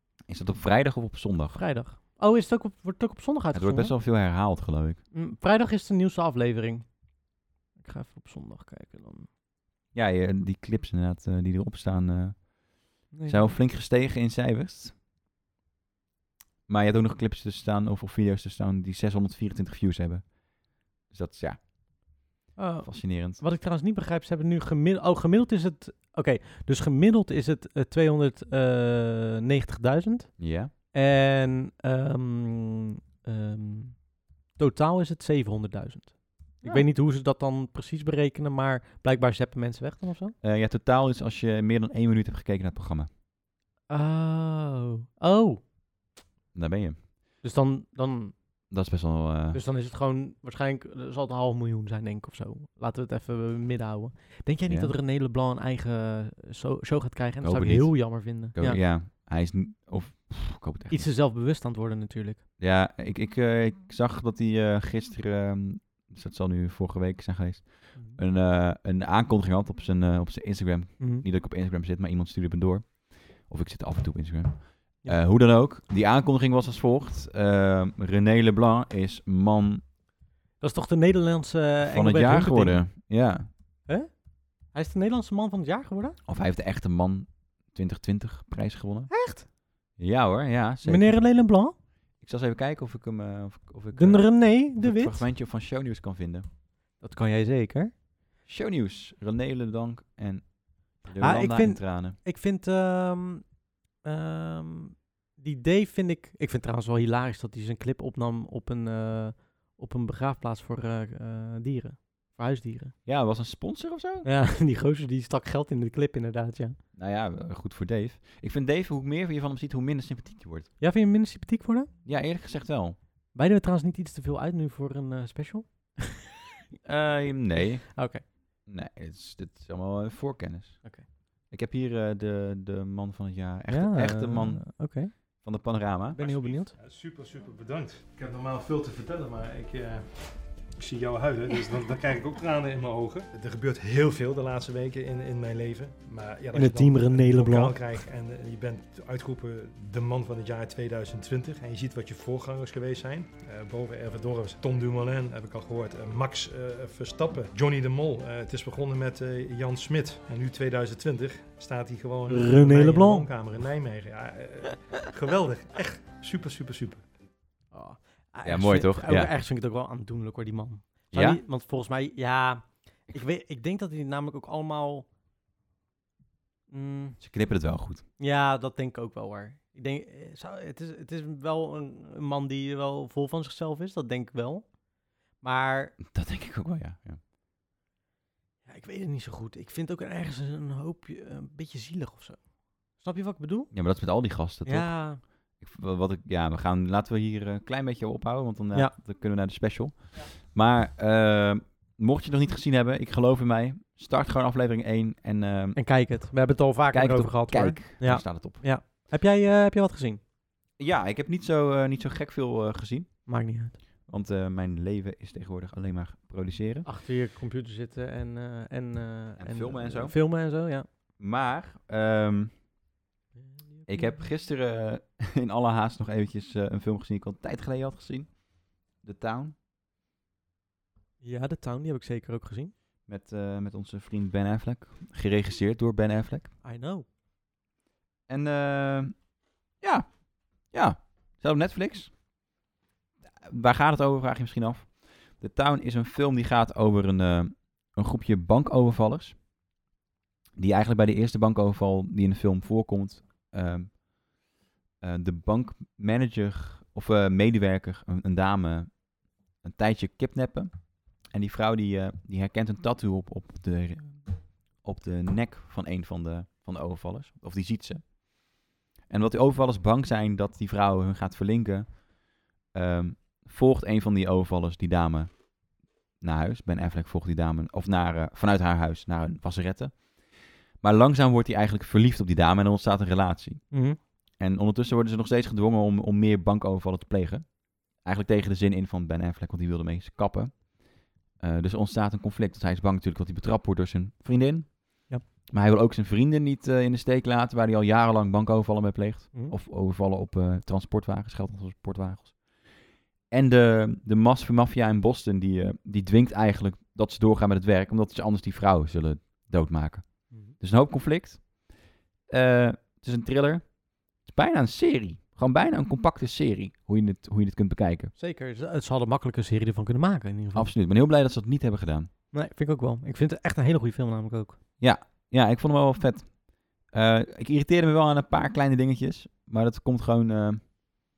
Is dat op vrijdag of op zondag? vrijdag. Oh, is het ook op, wordt het ook op zondag Het wordt uitgezonden? best wel veel herhaald, geloof ik. Mm, Vrijdag is de nieuwste aflevering. Ik ga even op zondag kijken dan. Ja, je- die clips inderdaad eh, die erop staan... eh, Nee. Zijn wel flink gestegen in cijfers. Maar je hebt ook nog clips te staan of, of video's te staan die 624 views hebben. Dus dat is ja, Oh, fascinerend. wat ik trouwens niet begrijp, ze hebben nu gemiddeld... Oh, gemiddeld is het... Oké, dus gemiddeld is het eh, 290.000. Ja. En ehm, ehm, totaal is het 700.000. Ik Ja. weet niet hoe ze dat dan precies berekenen, maar blijkbaar zeppen mensen weg dan of zo. Eh, ja, totaal is als je meer dan één minuut hebt gekeken naar het programma. Oh. Oh. Daar ben je. Dus dan, dan, Dat is best wel... eh, dus dan is het gewoon, waarschijnlijk eh, zal het een half miljoen zijn, denk ik, of zo. Laten we het even eh, midden houden. Denk jij niet Ja. dat René Leblanc een eigen eh, so- show gaat krijgen? En dat zou Ik hoop ik het heel jammer vinden. ik hoop- Ja. ja. hij is... n- Of, pff, ik hoop het echt Iets niet. te zelfbewust aan het worden natuurlijk. Ja, ik, ik, eh, ik zag dat hij eh, gisteren... ehm, dus dat zal nu vorige week zijn geweest. Een, eh, een aankondiging had op zijn, eh, op zijn Instagram Mhm. Niet dat ik op Instagram zit, maar iemand stuurde me door. Of ik zit af en toe op Instagram. Ja. Eh, hoe dan ook. Die aankondiging was als volgt. Eh, René Leblanc is man Dat is toch de Nederlandse eh, van het Engelbert jaar Humperdinck? geworden. Ja. Hij is de Nederlandse man van het jaar geworden? Of hij heeft de echte man 2020 prijs gewonnen. Echt? Ja hoor, ja. Zeker. Meneer René Leblanc? Ik zal eens even kijken of ik hem... eh, of, ik- of ik, De eh, René of de ik een Wit? fragmentje van shownieuws kan vinden. Dat kan jij zeker. Shownieuws. René Leblanc en Ah, Jolanda ik ik vind- in tranen. Ik vind ehm, ehm, die D vind ik. Ik vind het trouwens wel hilarisch dat hij zijn clip opnam op een, eh, op een begraafplaats voor eh, eh, dieren. Voor huisdieren. Ja, was een sponsor of zo? Ja, die gozer die stak geld in de clip inderdaad, ja. Nou ja, eh, goed voor Dave. Ik vind Dave, hoe meer je van hem ziet, hoe minder sympathiek je wordt. Ja, vind je hem minder sympathiek worden? Ja, eerlijk gezegd wel. Wij doen trouwens niet iets te veel uit nu voor een eh, special. Eh, nee. Oké. Nee, het is, dit is allemaal eh, voorkennis. Oké. Ik heb hier eh, de, de man van het jaar. Echte, Ja, echte eh, man Oké, van de panorama. ik ben heel benieuwd. Ja, super, super bedankt. Ik heb normaal veel te vertellen, maar ik, eh, ik zie jou huilen, dus dan, dan krijg ik ook tranen in mijn ogen. Er gebeurt heel veel de laatste weken in, in mijn leven. Maar ja, dat je het dan team René een Leblanc. bokaal krijgt en eh, je bent uitgeroepen de man van het jaar 2020. En je ziet wat je voorgangers geweest zijn. Eh, boven Erwin Dorris, Tom Dumoulin heb ik al gehoord. eh, Max eh, Verstappen, Johnny de Mol. Eh, het is begonnen met eh, Jan Smit. En nu 2020 staat hij gewoon bij René mij in de Leblanc. woonkamer in Nijmegen. Ja, eh, geweldig. Echt super, super, super. Oh. Ja, mooi toch? Ja. Ja. Ergens vind ik het ook wel aandoenlijk hoor, die man. Zou Ja? die- want volgens mij, ja. Ik, weet, ik denk dat hij het namelijk ook allemaal. Mm, Ze knippen het wel goed. ja, dat denk ik ook wel hoor. Ik denk, eh, zou, het, is, het is wel een, een man die wel vol van zichzelf is, dat denk ik wel. Maar Dat denk ik ook wel, ja. ja. ja, ik weet het niet zo goed. Ik vind ook ergens een hoopje een beetje zielig of zo. Snap je wat ik bedoel? Ja, maar dat is met al die gasten, toch? ja, Ik, wa- wat ik, ja, we gaan, laten we hier eh, een klein beetje ophouden, want dan, ja, Ja. dan kunnen we naar de special. Maar eh, mocht je het nog niet gezien hebben, ik geloof in mij. Start gewoon aflevering 1 en eh, en kijk het. We hebben het al vaker kijk het over op. gehad. Kijk, hoor. daar Ja. staat het op. Heb, jij, eh, heb jij wat gezien? Ja, ik heb niet zo, eh, niet zo gek veel eh, gezien, Maakt niet uit. want eh, mijn leven is tegenwoordig alleen maar produceren. Achter je computer zitten en... eh, en, eh, filmen en eh, zo. Filmen en zo, ja. Maar ehm, Ik heb gisteren eh, in alle haast nog eventjes eh, een film gezien die ik al een tijd geleden had gezien. The Town. Ja, de Town, die heb ik zeker ook gezien. Met, eh, met onze vriend Ben Affleck. Geregisseerd door Ben Affleck. I know. En eh, ja, ja, staat op Netflix. Waar gaat het over, vraag je misschien af. The Town is een film die gaat over een, eh, een groepje bankovervallers. Die eigenlijk bij de eerste bankoverval die in de film voorkomt, ehm, eh, de bankmanager of eh, medewerker, een, een dame, een tijdje kidnappen. En die vrouw die, eh, die herkent een tattoo op, op, de, op de nek van een van de, van de overvallers. Of die ziet ze. En wat die overvallers bang zijn dat die vrouw hun gaat verlinken, ehm, volgt een van die overvallers die dame naar huis. Ben Affleck volgt die dame, of naar, eh, vanuit haar huis naar een wasserette. Maar langzaam wordt hij eigenlijk verliefd op die dame en er ontstaat een relatie. Mhm. En ondertussen worden ze nog steeds gedwongen om, om meer bankovervallen te plegen. Eigenlijk tegen de zin in van Ben Affleck, want die wilde mee kappen. Eh, dus er ontstaat een conflict. Want hij is bang natuurlijk dat hij betrapt wordt door zijn vriendin. Ja. Maar hij wil ook zijn vrienden niet eh, in de steek laten, waar hij al jarenlang bankovervallen mee pleegt. Mhm. Of overvallen op eh, transportwagens, geldtransportwagens. En de, de mas- maffia in Boston, die, eh, die dwingt eigenlijk dat ze doorgaan met het werk, omdat ze anders die vrouw zullen doodmaken. Mhm. Dus een hoop conflict. Eh, het is een thriller. Het is bijna een serie. Gewoon bijna een compacte serie, hoe je het, hoe je het kunt bekijken. Zeker, ze, ze hadden makkelijk een serie ervan kunnen maken in ieder geval. Absoluut. Ik ben heel blij dat ze dat niet hebben gedaan. Nee, vind ik ook wel. Ik vind het echt een hele goede film namelijk ook. Ja, ik vond hem wel vet. Eh, ik irriteerde me wel aan een paar kleine dingetjes. Maar dat komt gewoon, eh,